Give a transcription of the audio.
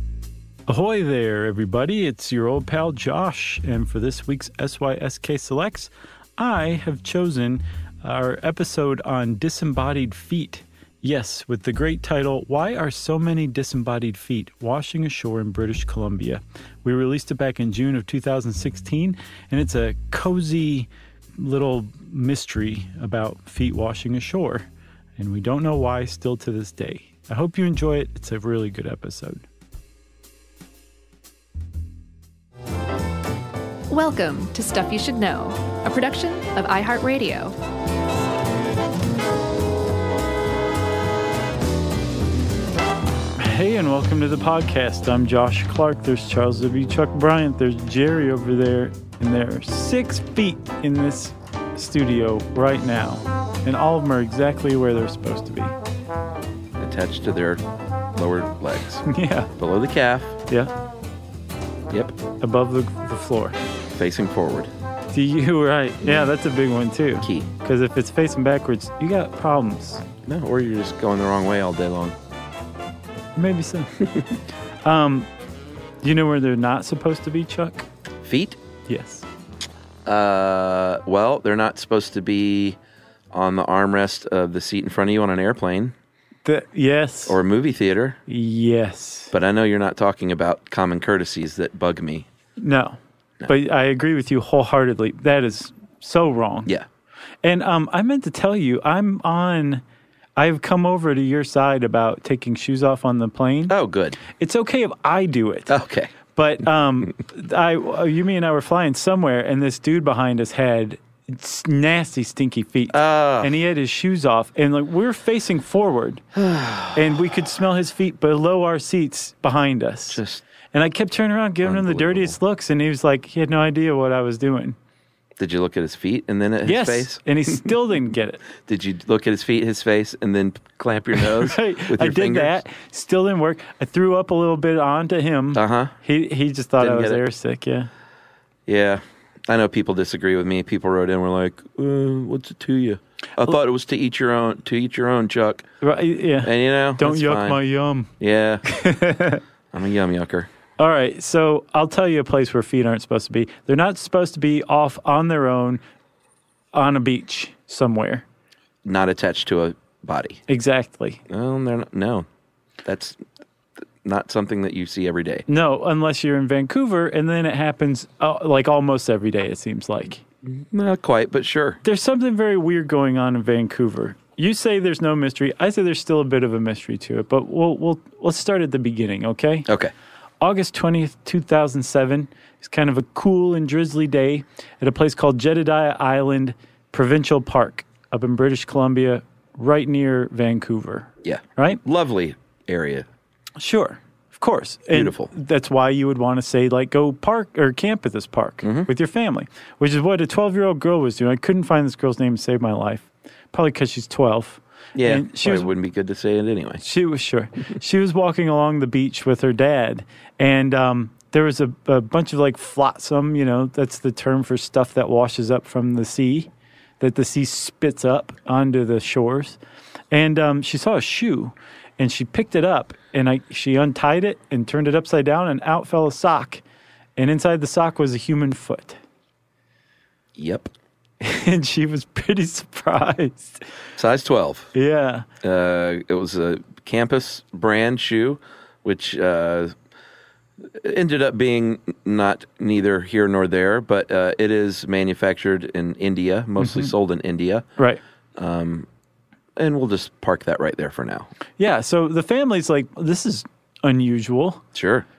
Ahoy there, everybody. It's your old pal Josh. And for this week's SYSK Selects, I have chosen our episode on disembodied feet. Yes, with the great title, Why Are So Many Disembodied Feet Washing Ashore in British Columbia? We released it back in June of 2016, and it's a cozy little mystery about feet washing ashore. And we don't know why still to this day. I hope you enjoy it. It's a really good episode. Welcome to Stuff You Should Know, a production of iHeartRadio. Hey, and welcome to the podcast. I'm Josh Clark. There's Charles W. Chuck Bryant. There's Jerry over there. And there are six feet in this studio right now. And all of them are exactly where they're supposed to be. attached to their lower legs. Yeah, Below the calf. yeah, Yep. above the, the floor. Facing forward. Do you, right? Yeah, that's a big one too. Key. Because if it's facing backwards, you got problems. No, or you're just going the wrong way all day long. Maybe so. um, you know where they're not supposed to be, Chuck? Feet? Yes. Uh, well, they're not supposed to be on the armrest of the seat in front of you on an airplane The, yes. or a movie theater. yes. But I know you're not talking about common courtesies that bug me. No, but I agree with you wholeheartedly. That is so wrong. Yeah. And um, I meant to tell you, I'm on. I've come over to your side about taking shoes off on the plane. Oh, good. It's okay if I do it, Okay. but um, I, Yumi and I were flying somewhere, and this dude behind us had s- nasty, stinky feet, Ah. and he had his shoes off, and like we're facing forward, and we could smell his feet below our seats behind us. Just And I kept turning around, giving him the Unbelievable. dirtiest looks, and he was like, he had no idea what I was doing. did you look at his feet and then at his yes, face? and he still didn't get it. Did you look at his feet, his face, and then clamp your nose Right. with your I did fingers? that, still didn't work. I threw up a little bit onto him. Uh-huh. He he just thought Didn't I was get it. airsick. Yeah. Yeah. I know people disagree with me. People wrote in were like, uh, "What's it to you?" I thought it was to eat your own, to eat your own, Chuck. Right. Yeah. And you know, Don't that's yuck fine. my yum. Yeah, I'm a yum yucker. All right. So I'll tell you a place where feet aren't supposed to be. They're not supposed to be off on their own on a beach somewhere. Not attached to a body. Exactly. No, they're not, no, that's not something that you see every day. No, unless you're in Vancouver, and then it happens uh, like almost every day. It seems like. Not quite, but sure. there's something very weird going on in Vancouver. You say there's no mystery. I say there's still a bit of a mystery to it, but we'll we'll let's start at the beginning, okay? Okay, August 20th, 2007. It's kind of a cool and drizzly day at a place called Jedediah Island Provincial Park up in British Columbia, right near Vancouver, yeah, right? lovely area. Sure. Of course. And Beautiful. That's why you would want to say, like, go park or camp at this park Mm-hmm. with your family, which is what a 12 year old girl was doing. I couldn't find this girl's name to save my life, probably because she's 12. Yeah, And she well, was, it wouldn't be good to say it anyway. she was sure. she was walking along the beach with her dad, and um, there was a, a bunch of like flotsam, you know, that's the term for stuff that washes up from the sea, that the sea spits up onto the shores. And um, she saw a shoe, and she picked it up, and I she untied it and turned it upside down, and out fell a sock, and inside the sock was a human foot. Yep. And she was pretty surprised. Size 12. Yeah. Uh, it was a campus brand shoe, which uh, ended up being not neither here nor there, but uh, it is manufactured in India, mostly sold in India. Right. And we'll just park that right there for now. Yeah. So the family's like, this is unusual. Sure.